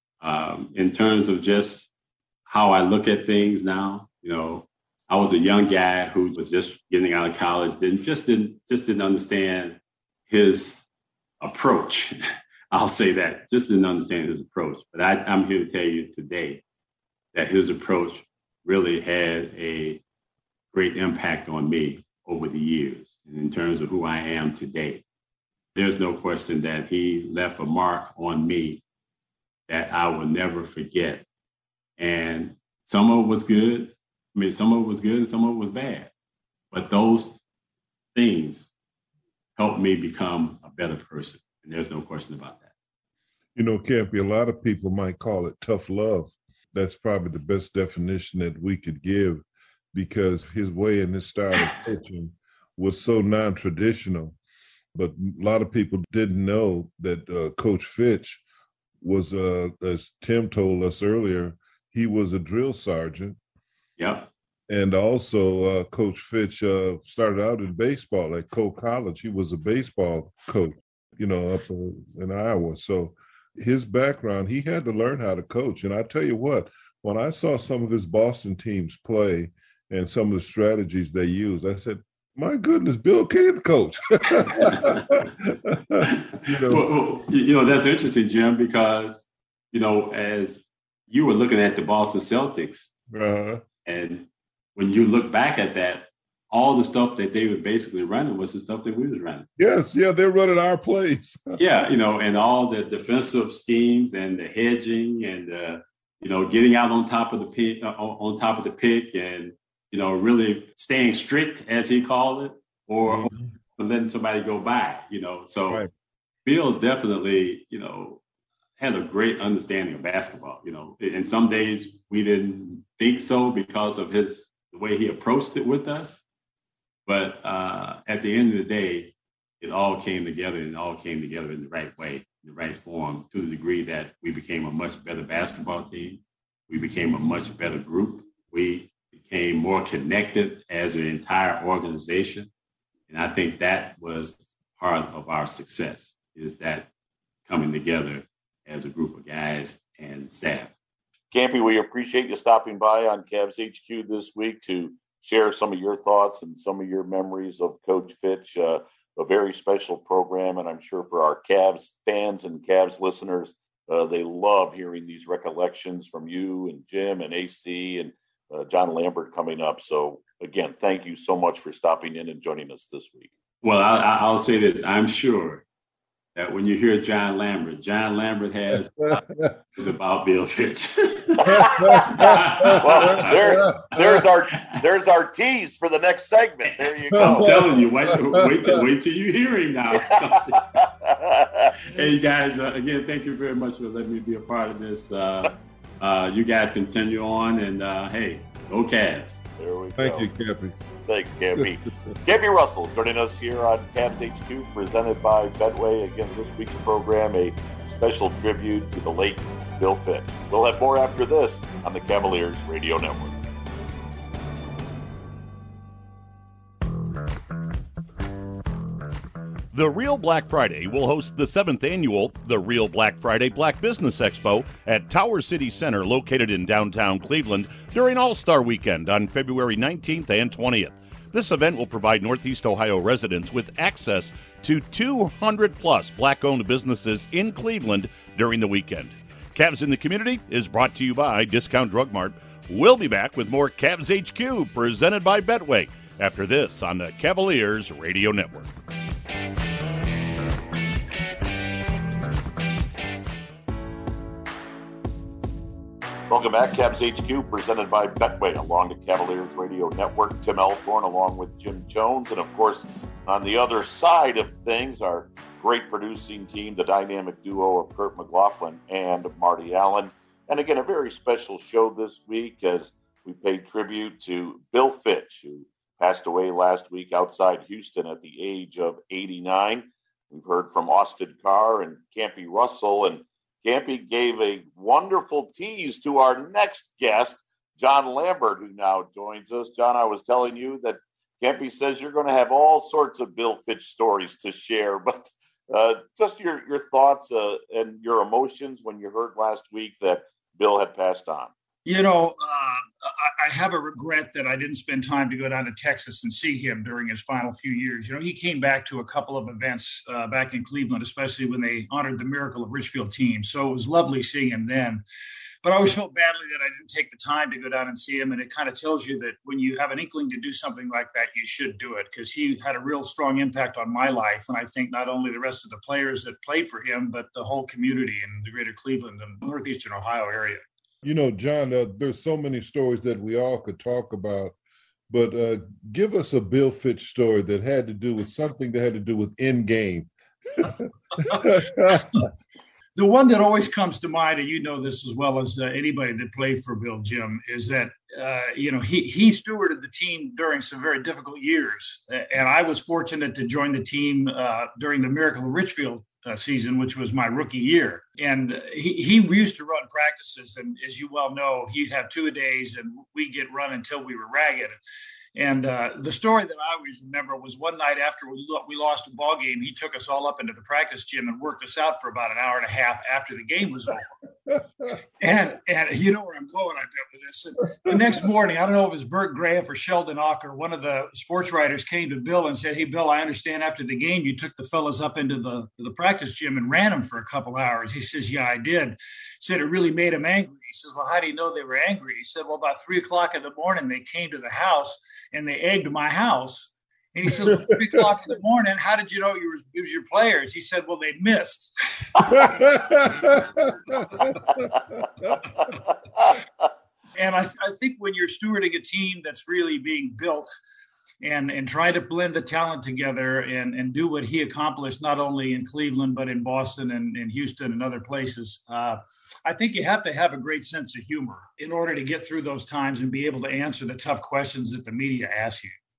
um, in terms of just how I look at things now, you know, I was a young guy who was just getting out of college, didn't just didn't just didn't understand his approach. I'll say that just didn't understand his approach. But I, I'm here to tell you today that his approach really had a great impact on me over the years and in terms of who I am today. There's no question that he left a mark on me that I will never forget. And some of it was good. I mean, some of it was good and some of it was bad. But those things helped me become a better person. And there's no question about that. You know, Cappy, a lot of people might call it tough love. That's probably the best definition that we could give because his way and his style of pitching was so non-traditional. But a lot of people didn't know that uh, Coach Fitch was, uh, as Tim told us earlier, he was a drill sergeant. Yep. and also uh, Coach Fitch uh, started out in baseball at Coe College. He was a baseball coach, you know, up in Iowa. So his background, he had to learn how to coach. And I tell you what, when I saw some of his Boston teams play and some of the strategies they used, I said, my goodness, Bill can coach. you, know. Well, you know, that's interesting, Jim, because, you know, as you were looking at the Boston Celtics, uh-huh. and when you look back at that, all the stuff that they were basically running was the stuff that we was running. Yes, yeah, they're running our plays. yeah, you know, and all the defensive schemes and the hedging and uh, you know getting out on top of the pick, uh, on top of the pick, and you know really staying strict as he called it, or, mm-hmm. or letting somebody go by. You know, so right. Bill definitely you know had a great understanding of basketball. You know, and some days we didn't think so because of his the way he approached it with us but uh, at the end of the day, it all came together and it all came together in the right way, in the right form, to the degree that we became a much better basketball team. We became a much better group. We became more connected as an entire organization. And I think that was part of our success is that coming together as a group of guys and staff. Campy, we appreciate you stopping by on Cavs HQ this week to share some of your thoughts and some of your memories of Coach Fitch. Uh, a very special program, and I'm sure for our Cavs fans and Cavs listeners, uh, they love hearing these recollections from you and Jim and AC and uh, John Lambert coming up. So, again, thank you so much for stopping in and joining us this week. Well, I, will say this I'm sure that when you hear John Lambert, John Lambert has is about Bill Fitch. well, there, there's our there's our tease for the next segment. There you go. I'm telling you, wait, wait, till, wait till you hear him now. hey guys, uh, again, thank you very much for letting me be a part of this. Uh, uh, you guys continue on, and uh, hey, go Cavs. There we thank go. Thank you, Cappy. Thanks, Campy. Campy Russell joining us here on Cavs HQ, presented by Betway. Again, this week's program, a special tribute to the late Bill Fitch. We'll have more after this on the Cavaliers Radio Network. The Real Black Friday will host the seventh annual The Real Black Friday Black Business Expo at Tower City Center, located in downtown Cleveland, during All Star Weekend on February 19th and 20th. This event will provide Northeast Ohio residents with access to 200 plus black owned businesses in Cleveland during the weekend. Cavs in the Community is brought to you by Discount Drug Mart. We'll be back with more Cavs HQ presented by Betway after this on the Cavaliers Radio Network. Welcome back, Cavs HQ, presented by Betway along the Cavaliers Radio Network. Tim Alcorn along with Jim Chones. And of course, on the other side of things, our great producing team, the dynamic duo of Kurt McLaughlin and Marty Allen. And again, a very special show this week as we paid tribute to Bill Fitch, who passed away last week outside Houston at the age of 89. We've heard from Austin Carr and Campy Russell and Campy gave a wonderful tease to our next guest, John Lambert, who now joins us. John, I was telling you that Campy says you're going to have all sorts of Bill Fitch stories to share, but uh, just your your thoughts uh, and your emotions when you heard last week that Bill had passed on. You know, uh, I have a regret that I didn't spend time to go down to Texas and see him during his final few years. You know, he came back to a couple of events uh, back in Cleveland, especially when they honored the Miracle of Richfield team. So it was lovely seeing him then. But I always felt badly that I didn't take the time to go down and see him. And it kind of tells you that when you have an inkling to do something like that, you should do it because he had a real strong impact on my life. And I think not only the rest of the players that played for him, but the whole community in the greater Cleveland and Northeastern Ohio area. You know, John, uh, there's so many stories that we all could talk about, but uh, give us a Bill Fitch story that had to do with something that had to do with in game. the one that always comes to mind, and you know this as well as uh, anybody that played for Bill Jim, is that uh, you know he he stewarded the team during some very difficult years, and I was fortunate to join the team uh, during the Miracle of Richfield uh, season, which was my rookie year. And he, he used to run practices. And as you well know, he'd have two a days and we'd get run until we were ragged. And uh, the story that I always remember was one night after we, we lost a ball game, he took us all up into the practice gym and worked us out for about an hour and a half after the game was over. and and you know where I'm going, I bet with this. And the next morning, I don't know if it was Burt Graeff or Sheldon Ocker, one of the sports writers came to Bill and said, "Hey, Bill, I understand after the game you took the fellas up into the the practice gym and ran them for a couple hours." He says, "Yeah, I did." Said it really made him angry. He says, "Well, how do you know they were angry?" He said, "Well, about three o'clock in the morning, they came to the house." and they egged my house. And he says, well, three o'clock in the morning, how did you know you were, it was your players? He said, well, they missed. and I, I, think when you're stewarding a team that's really being built and, and trying to blend the talent together and, and do what he accomplished, not only in Cleveland, but in Boston and, and Houston and other places, uh, I think you have to have a great sense of humor in order to get through those times and be able to answer the tough questions that the media asks you.